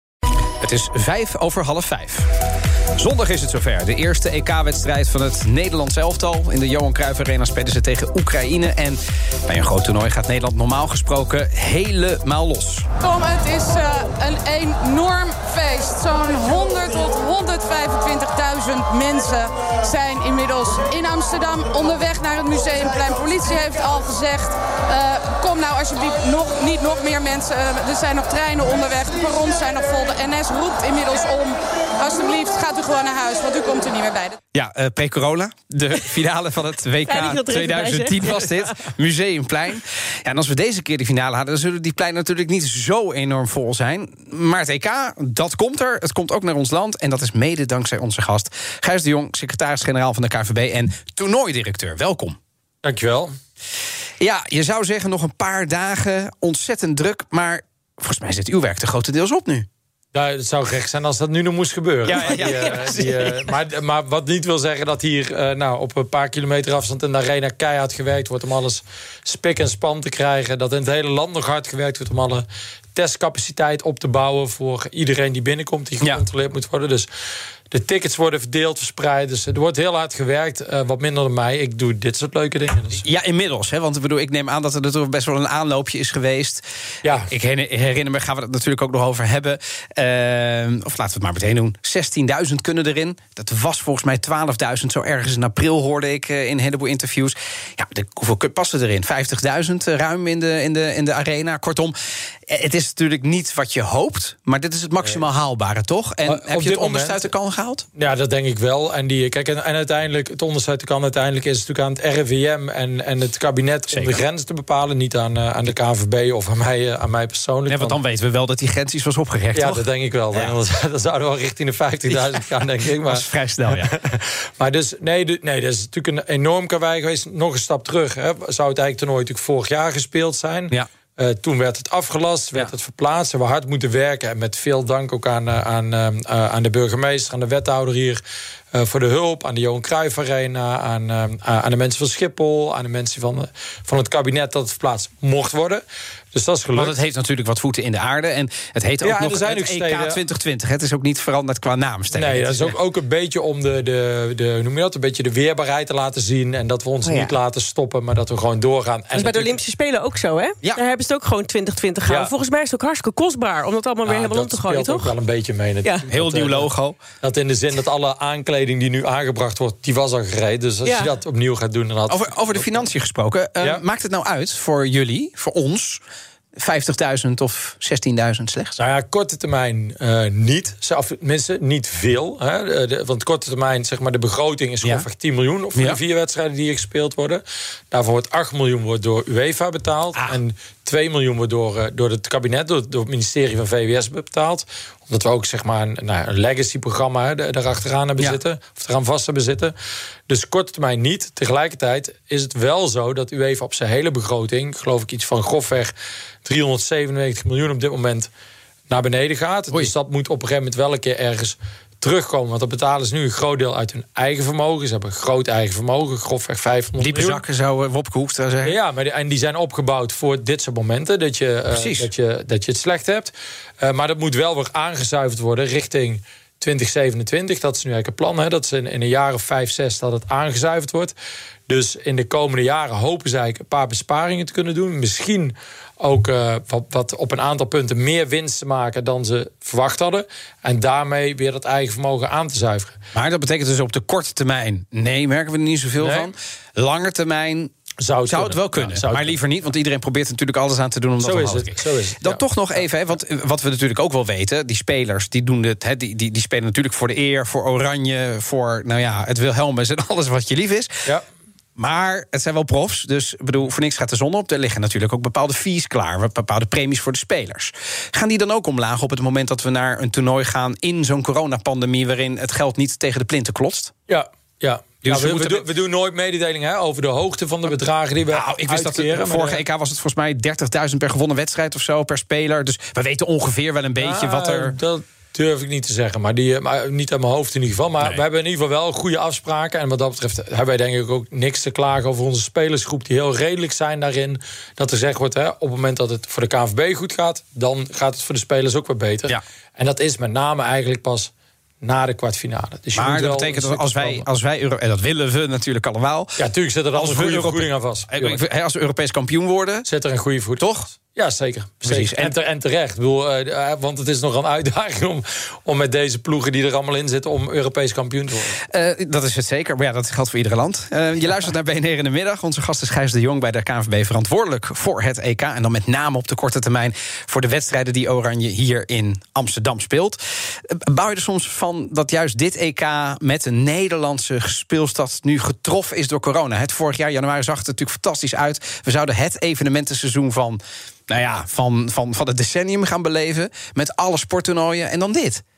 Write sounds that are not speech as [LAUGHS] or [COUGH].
Het is vijf over half vijf. Zondag is het zover. De eerste EK-wedstrijd van het Nederlands elftal. In de Johan Cruijff Arena spelen ze tegen Oekraïne. En bij een groot toernooi gaat Nederland normaal gesproken helemaal los. Tom, het is uh, een enorm feest. Zo'n 100 tot 125.000 mensen zijn inmiddels in Amsterdam onderweg naar het Museumplein. Politie heeft al gezegd, uh, kom nou alsjeblieft nog, niet nog meer mensen. Uh, er zijn nog treinen onderweg, de perrons zijn nog vol. De NS roept inmiddels om, alsjeblieft gaat u gewoon naar huis, want u komt er niet meer bij. Ja, uh, pre-corona, de [LAUGHS] finale van het WK 2010 was dit. Museumplein. Ja, en als we deze keer de finale hadden... dan zullen die pleinen natuurlijk niet zo enorm vol zijn. Maar het EK, dat komt er. Het komt ook naar ons land. En dat is mede dankzij onze gast Gijs de Jong... secretaris-generaal van de KVB en toernooidirecteur. Welkom. Dankjewel. Ja, je zou zeggen nog een paar dagen, ontzettend druk... maar volgens mij zit uw werk er grotendeels op nu. Ja, het zou gek zijn als dat nu nog moest gebeuren. Ja, ja, ja, maar, die, die, uh, maar, maar, wat niet wil zeggen dat hier uh, nou, op een paar kilometer afstand in de arena keihard gewerkt wordt om alles spik en span te krijgen. Dat in het hele land nog hard gewerkt wordt om alle testcapaciteit op te bouwen voor iedereen die binnenkomt, die gecontroleerd moet worden. Dus de tickets worden verdeeld, verspreid. Dus er wordt heel hard gewerkt. Uh, wat minder dan mij. Ik doe dit soort leuke dingen. Dus. Ja, inmiddels. Hè? Want ik, bedoel, ik neem aan dat er toch best wel een aanloopje is geweest. Ja. Ik herinner me, gaan we het natuurlijk ook nog over hebben. Uh, of laten we het maar meteen doen. 16.000 kunnen erin. Dat was volgens mij 12.000. Zo ergens in april hoorde ik uh, in een heleboel interviews. Ja, de, hoeveel passen erin? 50.000 ruim in de, in, de, in de arena. Kortom, het is natuurlijk niet wat je hoopt. Maar dit is het maximaal haalbare, toch? En heb je het onderste uit de moment- kan Ja, dat denk ik wel. En, die, kijk, en, en uiteindelijk, het onderste kan uiteindelijk is het natuurlijk aan het RIVM en, en het kabinet Zeker. om de grens te bepalen. Niet aan, uh, aan de KNVB of aan mij, uh, aan mij persoonlijk. Nee, want dan weten we wel dat die grens iets was opgerekt, ja, toch? dat denk ik wel. Ja. Dan, [LAUGHS] dan zouden we al richting de 50.000 gaan, denk ik. Dat Maar, was vrij snel, ja. [LAUGHS] maar dus, nee, de- nee, dat is natuurlijk een enorm karwei geweest. Nog een stap terug. Hè. Zou het eigenlijk toernooi natuurlijk vorig jaar gespeeld zijn. ja. Uh, toen werd het afgelast, werd Ja. het verplaatst. En we hard moeten werken. En met veel dank ook aan, uh, aan, uh, aan de burgemeester, aan de wethouder hier uh, voor de hulp. Aan de Johan Cruijff Arena, aan, uh, aan de mensen van Schiphol, aan de mensen van, van het kabinet dat het verplaatst mocht worden. Dus dat is gelukt. Want het heeft natuurlijk wat voeten in de aarde. En het heet ook Ja, en nog er zijn het ook EK steden- 2020. Het is ook niet veranderd qua naamstelling. Nee, dat is ook, ook een beetje om de, de, de, hoe noem je dat, een beetje de weerbaarheid te laten zien. En dat we ons Oh ja. niet laten stoppen, maar dat we gewoon doorgaan. Dat is bij de Olympische Spelen ook zo, hè? Ja. Daar hebben ze het ook gewoon 2020 gehouden. Ja. Volgens mij is het ook hartstikke kostbaar om dat allemaal weer helemaal om te gooien, speelt ook toch? wel een beetje mee. Ja. Heel Dat, nieuw eh, logo. Dat in de zin dat alle aankleding die nu aangebracht wordt, die was al gereden. Dus als Ja. je dat opnieuw gaat doen, dan had Over, over de financiën gesproken. eh. Maakt het nou uit voor jullie, voor ons... 50.000 of 16.000 slechts? Nou ja, korte termijn uh, niet. Of tenminste, niet veel. Hè. De, de, want korte termijn, zeg maar, de begroting is Ja. grofweg 10 miljoen... voor Ja. de vier wedstrijden die gespeeld worden. Daarvoor wordt 8 miljoen wordt door UEFA betaald. Ah. En 2 miljoen wordt door, uh, door het kabinet, door, door het ministerie van VWS betaald. Omdat we ook zeg maar, een, nou, een legacy-programma hè, daarachteraan hebben Ja. zitten. Of eraan vast hebben zitten. Dus korte termijn niet. Tegelijkertijd is het wel zo dat UEFA op zijn hele begroting... geloof ik iets van grofweg 397 miljoen op dit moment naar beneden gaat. Oei. Dus dat moet op een gegeven moment wel een keer ergens terugkomen. Want dat betalen ze nu een groot deel uit hun eigen vermogen. Ze hebben een groot eigen vermogen, grofweg 500 Diepe miljoen. zakken zou uh, Wopke Hoekstra zeggen. Ja, maar die, en die zijn opgebouwd voor dit soort momenten. Dat je, uh, Precies. dat je, dat je het slecht hebt. Uh, maar dat moet wel weer aangezuiverd worden richting 2027. Dat is nu eigenlijk het plan. Hè? Dat is in, in een jaar of vijf, zes dat het aangezuiverd wordt. Dus in de komende jaren hopen ze eigenlijk een paar besparingen te kunnen doen. Misschien ook uh, wat, wat, op een aantal punten meer winst te maken dan ze verwacht hadden. En daarmee weer dat eigen vermogen aan te zuiveren. Maar dat betekent dus op de korte termijn... nee, merken we er niet zoveel Nee. van. Lange termijn Zou het, zou het kunnen. wel kunnen. Ja, zou het maar liever niet, want iedereen probeert er natuurlijk alles aan te doen... om dat Zo is het, zo is het, Dan ja. toch nog even, hè, want wat we natuurlijk ook wel weten... die spelers, die, doen het, hè, die, die, die spelen natuurlijk voor de eer... voor Oranje, voor nou ja, het Wilhelmus en [LAUGHS] alles wat je lief is. Ja. Maar het zijn wel profs, dus bedoel, voor niks gaat de zon op. Er liggen natuurlijk ook bepaalde fees klaar, bepaalde premies voor de spelers. Gaan die dan ook omlaag op het moment dat we naar een toernooi gaan in zo'n coronapandemie, waarin het geld niet tegen de plinten klotst? Ja, ja. Dus we, we, doen, we doen nooit mededelingen hè, over de hoogte van de bedragen die we Nou, ik wist dat uitkeren, de maar vorige de- EK was het volgens mij 30.000 per gewonnen wedstrijd of zo, per speler. Dus we weten ongeveer wel een beetje Ah, wat er... Dat durf ik niet te zeggen, maar, die, eh, maar niet aan mijn hoofd in ieder geval. Maar Nee. we hebben in ieder geval wel goede afspraken. En wat dat betreft hebben wij denk ik ook niks te klagen over onze spelersgroep... die heel redelijk zijn daarin. Dat er gezegd wordt, hè, op het moment dat het voor de KNVB goed gaat... dan gaat het voor de spelers ook weer beter. Ja. En dat is met name eigenlijk pas na de kwartfinale. Dus Maar dat betekent dat als wij, als wij Euro- en dat willen we natuurlijk allemaal. Ja, natuurlijk zit er Als een goede vergoeding aan vast. Als we Europees kampioen worden, Zit er een goede voet. toch? Ja, zeker. Precies. En, te- en terecht. Ik bedoel, eh, eh, want het is nog een uitdaging om, om met deze ploegen die er allemaal in zitten... om Europees kampioen te worden. Eh, dat is het zeker. Maar ja, dat geldt voor ieder land. Je luistert naar BNR in de middag. Onze gast is Gijs de Jong bij de KNVB verantwoordelijk voor het EK. En dan met name op de korte termijn voor de wedstrijden die Oranje hier in Amsterdam speelt. Bouw je er soms van dat juist dit EK met een Nederlandse speelstad nu getroffen is door corona? Het vorig jaar januari zag het natuurlijk fantastisch uit. We zouden het evenementenseizoen van, nou ja, van, van, van het decennium gaan beleven. Met alle sporttoernooien en dan dit.